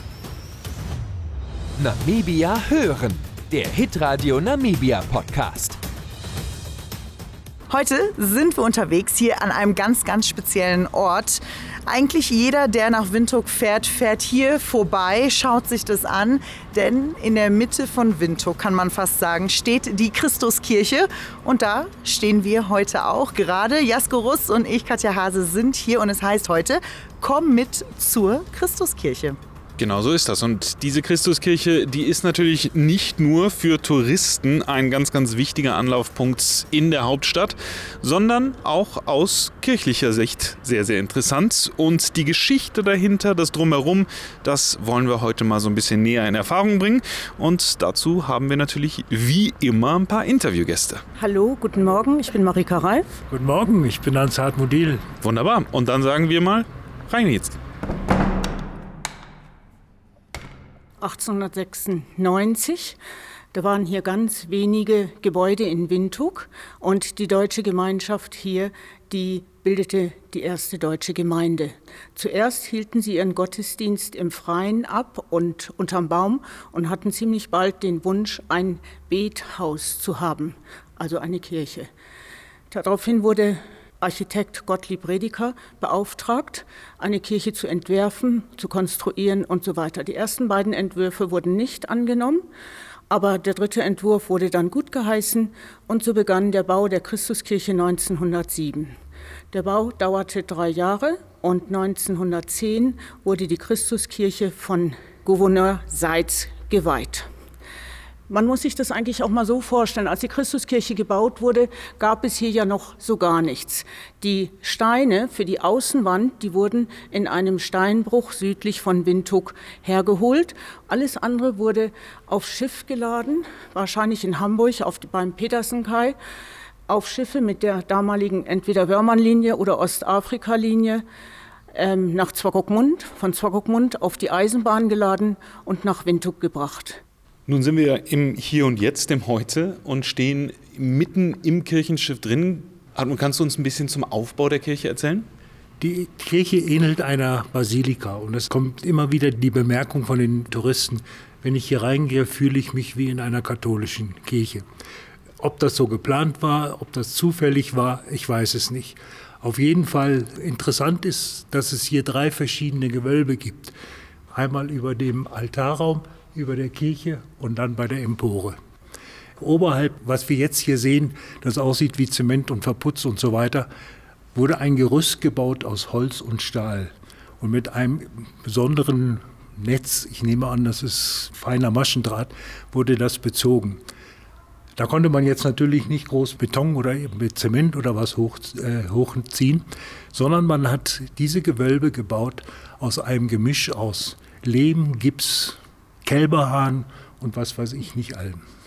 Namibia hören, der Hitradio Namibia Podcast. Heute sind wir unterwegs hier an einem ganz, ganz speziellen Ort. Eigentlich jeder, der nach Windhoek fährt, fährt hier vorbei, schaut sich das an. Denn in der Mitte von Windhoek, kann man fast sagen, steht die Christuskirche. Und da stehen wir heute auch. Gerade Jasko Russ und ich, Katja Hase, sind hier. Und es heißt heute, komm mit zur Christuskirche. Genau so ist das. Und diese Christuskirche, die ist natürlich nicht nur für Touristen ein ganz, ganz wichtiger Anlaufpunkt in der Hauptstadt, sondern auch aus kirchlicher Sicht sehr, sehr interessant. Und die Geschichte dahinter, das Drumherum, das wollen wir heute mal so ein bisschen näher in Erfahrung bringen. Und dazu haben wir natürlich wie immer ein paar Interviewgäste. Hallo, guten Morgen, ich bin Marika Reif. Guten Morgen, ich bin Ansart Modil. Wunderbar. Und dann sagen wir mal, rein jetzt. 1896. Da waren hier ganz wenige Gebäude in Windhoek und die deutsche Gemeinschaft hier, die bildete die erste deutsche Gemeinde. Zuerst hielten sie ihren Gottesdienst im Freien ab und unterm Baum und hatten ziemlich bald den Wunsch, ein Bethaus zu haben, also eine Kirche. Daraufhin wurde Architekt Gottlieb Rediker beauftragt, eine Kirche zu entwerfen, zu konstruieren und so weiter. Die ersten beiden Entwürfe wurden nicht angenommen, aber der dritte Entwurf wurde dann gut geheißen und so begann der Bau der Christuskirche 1907. Der Bau dauerte drei Jahre und 1910 wurde die Christuskirche von Gouverneur Seitz geweiht. Man muss sich das eigentlich auch mal so vorstellen. Als die Christuskirche gebaut wurde, gab es hier ja noch so gar nichts. Die Steine für die Außenwand, die wurden in einem Steinbruch südlich von Windhoek hergeholt. Alles andere wurde auf Schiff geladen, wahrscheinlich in Hamburg auf, beim Petersenkai, auf Schiffe mit der damaligen entweder Wörmannlinie oder Ostafrika-Linie ähm, nach Zwakokmund, von Zwakokmund auf die Eisenbahn geladen und nach Windhoek gebracht. Nun sind wir im Hier und Jetzt, dem Heute, und stehen mitten im Kirchenschiff drin. Hartmut, kannst du uns ein bisschen zum Aufbau der Kirche erzählen? Die Kirche ähnelt einer Basilika und es kommt immer wieder die Bemerkung von den Touristen, wenn ich hier reingehe, fühle ich mich wie in einer katholischen Kirche. Ob das so geplant war, ob das zufällig war, ich weiß es nicht. Auf jeden Fall interessant ist, dass es hier drei verschiedene Gewölbe gibt. Einmal über dem Altarraum, über der Kirche und dann bei der Empore. Oberhalb, was wir jetzt hier sehen, das aussieht wie Zement und Verputz und so weiter, wurde ein Gerüst gebaut aus Holz und Stahl und mit einem besonderen Netz, ich nehme an, das ist feiner Maschendraht, wurde das bezogen. Da konnte man jetzt natürlich nicht groß Beton oder mit Zement oder was hoch, äh, hochziehen, sondern man hat diese Gewölbe gebaut aus einem Gemisch aus Lehm, Gips, Kälberhahn und was weiß ich nicht allem.